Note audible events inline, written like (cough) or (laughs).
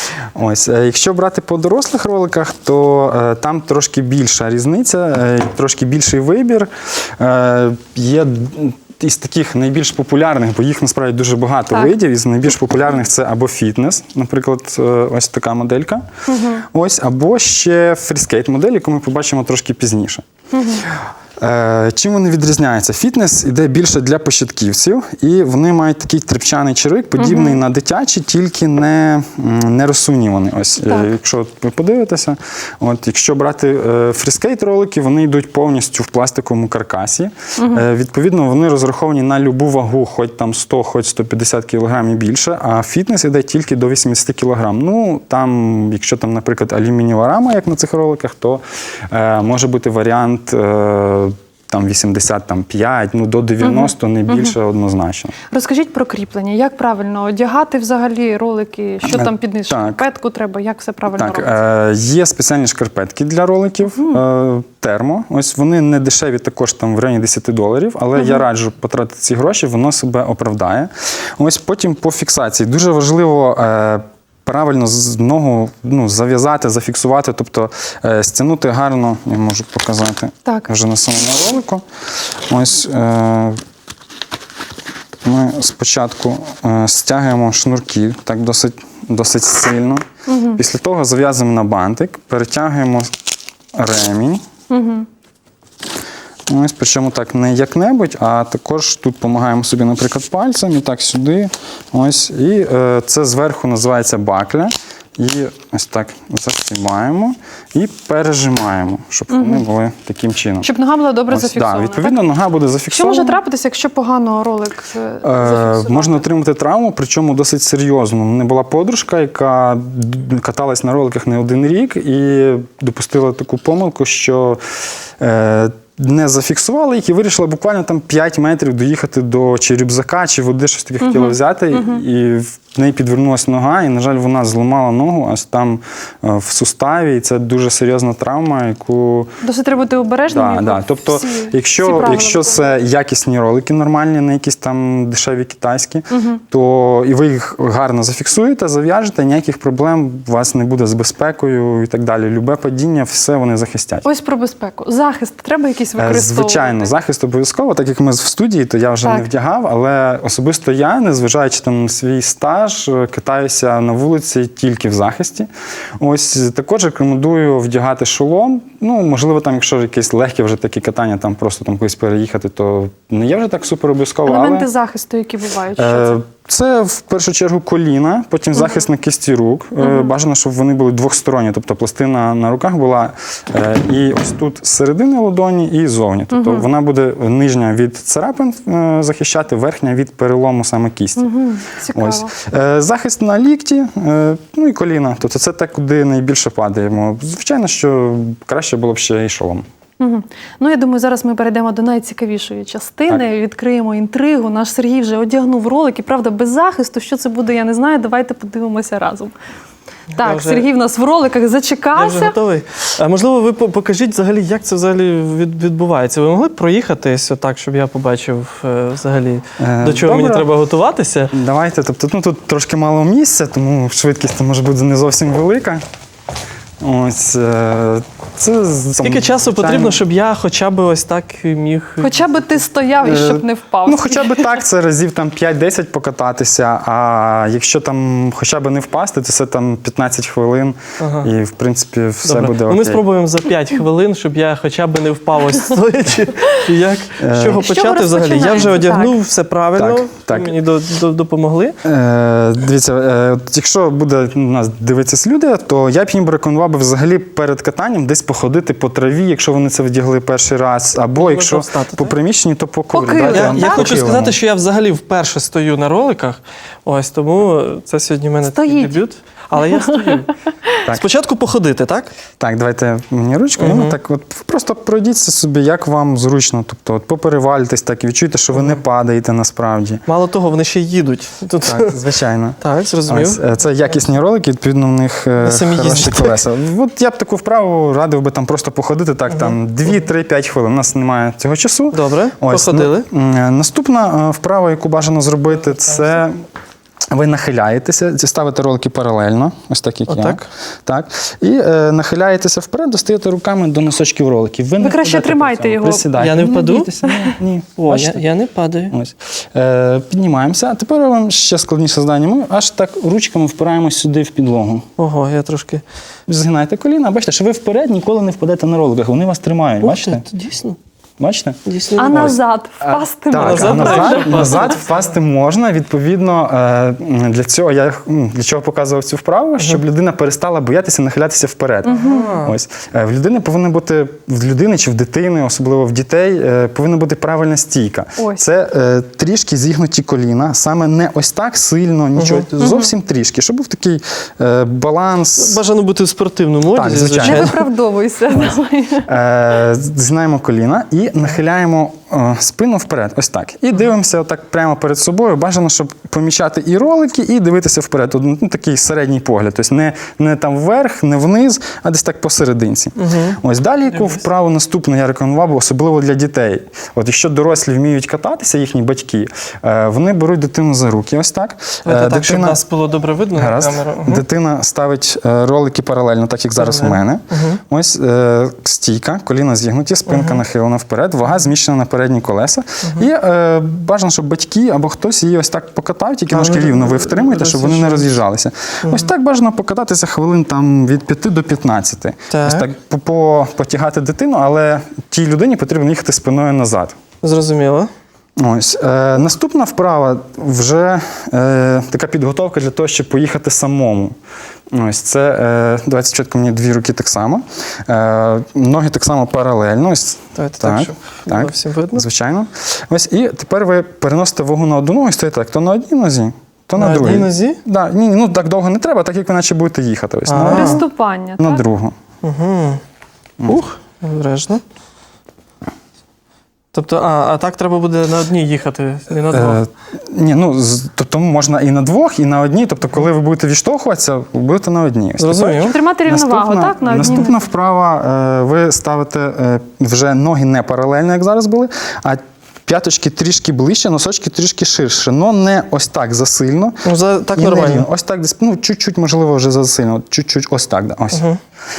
Ось, е, якщо брати по дорослих роликах, то е, там трошки більша різниця, е, трошки більший вибір. Е, є із таких найбільш популярних, бо їх насправді дуже багато Так. видів. Із найбільш популярних це або фітнес, наприклад, е, ось така моделька. Ось, або ще фріскейт модель, яку ми побачимо трошки пізніше. Е, Чим вони відрізняються? Фітнес іде більше для початківців, і вони мають такий трепчаний червик, подібний на дитячий, тільки не, не розсувні вони. Ось, е, Так. якщо ви подивитеся, от, якщо брати е, фріскейт ролики, вони йдуть повністю в пластиковому каркасі. Е, відповідно, вони розраховані на любу вагу, хоч там 100, хоч 150 кг і більше, а фітнес іде тільки до 80 кг. Ну, там, якщо там, наприклад, алюмінієва рама, як на цих роликах, то е, може бути варіант. Е, там 85, ну до 90, не більше однозначно. Розкажіть про кріплення. Як правильно одягати взагалі ролики? Що Е, там під низ? так. Шкарпетку треба? Як все правильно Так, робиться? е, є спеціальні шкарпетки для роликів, е, термо. Ось вони не дешеві, також там в районі 10 доларів, але я раджу потратити ці гроші, воно себе оправдає. Ось потім по фіксації. Дуже важливо. Е, Правильно з ногу ну, зав'язати, зафіксувати, тобто е, стягнути гарно, я можу показати Так. вже на самому ролику. Ось е, ми спочатку е, стягуємо шнурки так досить, досить сильно. Після того зав'язуємо на бантик, перетягуємо ремінь. Ось, причому так не як-небудь, а також тут допомагаємо собі, наприклад, пальцем і так сюди. Ось, і е, це зверху називається бакля. І ось так засібаємо і пережимаємо, щоб вони були таким чином. Щоб нога була добре Ось, зафіксована. да, відповідно, нога буде Що може трапитися, якщо погано ролик е, Е, можна отримати травму, причому досить серйозну. У мене була подружка, яка каталась на роликах не один рік і допустила таку помилку, що е, не зафіксувала їх і вирішила буквально там 5 метрів доїхати до чи рюкзака, чи води щось таке хотіла взяти. І в неї підвернулася нога, і, на жаль, вона зламала ногу ось там е, в суставі. І це дуже серйозна травма, яку Досить треба бути обережним. Да, да. Тобто, всі- всі якщо, правила якщо це якісні ролики нормальні, не якісь там дешеві китайські, то і ви їх гарно зафіксуєте, зав'яжете, ніяких проблем у вас не буде з безпекою і так далі. Любе падіння, все вони захистять. Ось про безпеку. Захист треба якийсь Е, використовувати? Звичайно, захист обов'язково, так як ми в студії, то я вже Так. не вдягав, але особисто я, незважаючи там на свій стаж, е, катаюся на вулиці тільки в захисті. Ось також рекомендую вдягати шолом. Ну, можливо, там, якщо якесь легке вже таке катання, там просто там кудись переїхати, то не є вже так супер обов'язково. Елементи але... захисту, які бувають. Що Е, це? Це в першу чергу коліна, потім захист на кисті рук. Е, Бажано, щоб вони були двохсторонні, тобто пластина на руках була е, і ось тут середини ладоні, і зовні. Тобто вона буде нижня від царапин е, захищати, верхня від перелому саме кісті. Ось захист на лікті, ну і коліна. Тобто це те, куди найбільше падаємо. Звичайно, що краще було б ще і шолом. Мгм. Ну, я думаю, зараз ми перейдемо до найцікавішої частини. Відкриємо інтригу. Наш Сергій вже одягнув ролик, і правда, без захисту. Що це буде, я не знаю. Давайте подивимося разом. Так, вже- Сергій в нас в роликах Я вже зачекався. готовий. А можливо, ви покажіть взагалі, як це взагалі від- відбувається. Ви могли б проїхатись отак, щоб я побачив е, взагалі, Е, до чого мені треба готуватися? Давайте, тобто, ну тут трошки мало місця, тому швидкість може бути не зовсім велика. Ось е, це з- Скільки там, часу звичайно, потрібно, щоб я хоча б ось так міг. Хоча би ти стояв і Е, щоб не впав. Ну, хоча б так, це разів там 5-10 покататися. А якщо там хоча б не впасти, то це там 15 хвилин. Ага. І в принципі все Добре. буде Ну, окей. ми спробуємо за 5 хвилин, щоб я хоча б не впав ось стоячи. Чи як? З чого З чого почати взагалі? Я вже розпочинається? одягнув все правильно. Так, так. Мені до- до- допомогли. Е, дивіться, е, якщо буде нас дивитися люди, то я б їм рекомендував би взагалі перед катанням десь походити по траві, якщо вони це вдягли перший раз, або якщо встати, по приміщенні, то по килиму, Дайте Я, я хочу сказати, що я взагалі вперше стою на роликах. Ось тому це сьогодні в мене такий дебют. Але я стою. (laughs) Так. Спочатку походити, так? Так, давайте мені ручку. і ми так от просто пройдіться собі, як вам зручно. Тобто, от поперевалюйтесь так і відчуйте, що ви не падаєте насправді. Мало того, вони ще їдуть. Тут... Так, звичайно. (laughs) Так, зрозумів. Ось, е, це якісні ролики, відповідно, в них е, самі хороші колеса. От я б таку вправу радив би там просто походити так, там 2-3-5 хвилин. У нас немає цього часу. Добре, походили. ну, наступна вправа, яку бажано зробити, це. Ви нахиляєтеся, ставите ролики паралельно, ось так, як я. Отак? Так. І е, нахиляєтеся вперед, достаєте руками до носочків роликів. Ви, не краще тримайте його. присідайте. Я не впаду? бійтеся, ні, ні. О, я, я не падаю. Ось. Е, піднімаємося, а тепер робимо ще складніше завдання. Ми аж так ручками впираємось сюди в підлогу. Ого, я трошки. Згинайте коліна, бачите, що ви вперед ніколи не впадете на роликах, вони вас тримають. Ух Бачите? ти, Дійсно. Бачите? А назад впасти Так, можна. а Назад назад, (laughs) назад впасти можна. Відповідно, е, для цього я м, для чого показував цю вправу, щоб людина перестала боятися нахилятися вперед. Ось Е, в людини повинна бути в людини чи в дитини, особливо в дітей, е, повинна бути правильна стійка. Ось. Це е, трішки зігнуті коліна, саме не ось так сильно, нічого зовсім трішки, щоб був такий е, баланс. Бажано бути в спортивному Так, одязі, звичайно. Не виправдовуйся. Давай. Е, згинаємо коліна і нахиляємо е, спину вперед. Ось так. І дивимося отак прямо перед собою. Бажано, щоб помічати і ролики, і дивитися вперед. Ну, такий середній погляд. Тобто не, не там вверх, не вниз, а десь так посерединці. Ось далі, яку вправу наступну я рекомендував, особливо для дітей. От якщо дорослі вміють кататися, їхні батьки, е, вони беруть дитину за руки. Ось так. Давайте Е, так, щоб нас було добре видно на камеру. Мгм. Дитина ставить е, ролики паралельно, так як зараз у мене. Ось е, стійка, коліна зігнуті, спинка нахилена вперед, вага зміщена на передні колеса. І е, бажано, щоб батьки або хтось її ось так покатав, тільки ножки ну, рівно ви втримуєте, щоб вони не роз'їжджалися. Ось так бажано покататися хвилин там від 5 до 15. Так. Ось так по- по- потягати дитину, але тій людині потрібно їхати спиною назад. Зрозуміло. Ось. Е, наступна вправа вже е, така підготовка для того, щоб поїхати самому. Ось це, е, давайте спочатку мені дві руки так само. Е, ноги так само паралельно. Ось, Давайте так, щоб було всім видно. Звичайно. Ось, і тепер ви переносите вагу на одну ногу і стоїте так, то на одній нозі, то на, На одній другій. нозі? Да, ні, ну так довго не треба, так як ви наче будете їхати. Ось, на, Приступання. на так? другу. Угу. Ух, обережно. Тобто, а, а так треба буде на одній їхати, не на двох. Е, ні, ну, з- тобто можна і на двох, і на одній. Тобто, коли ви будете відштовхуватися, ви будете на одній. Ось Зрозумів. Щоб тримати рівновагу, Наступна, так? На одній наступна вправа. е, Ви ставите е, вже ноги не паралельно, як зараз були, а п'яточки трішки ближче, носочки трішки ширше. Но не ось так засильно. Ну, за, так і не нормально. рівно. Ось так десь, ну, чуть-чуть, можливо, вже засильно. Чуть-чуть, ось так. Да, ось. Е,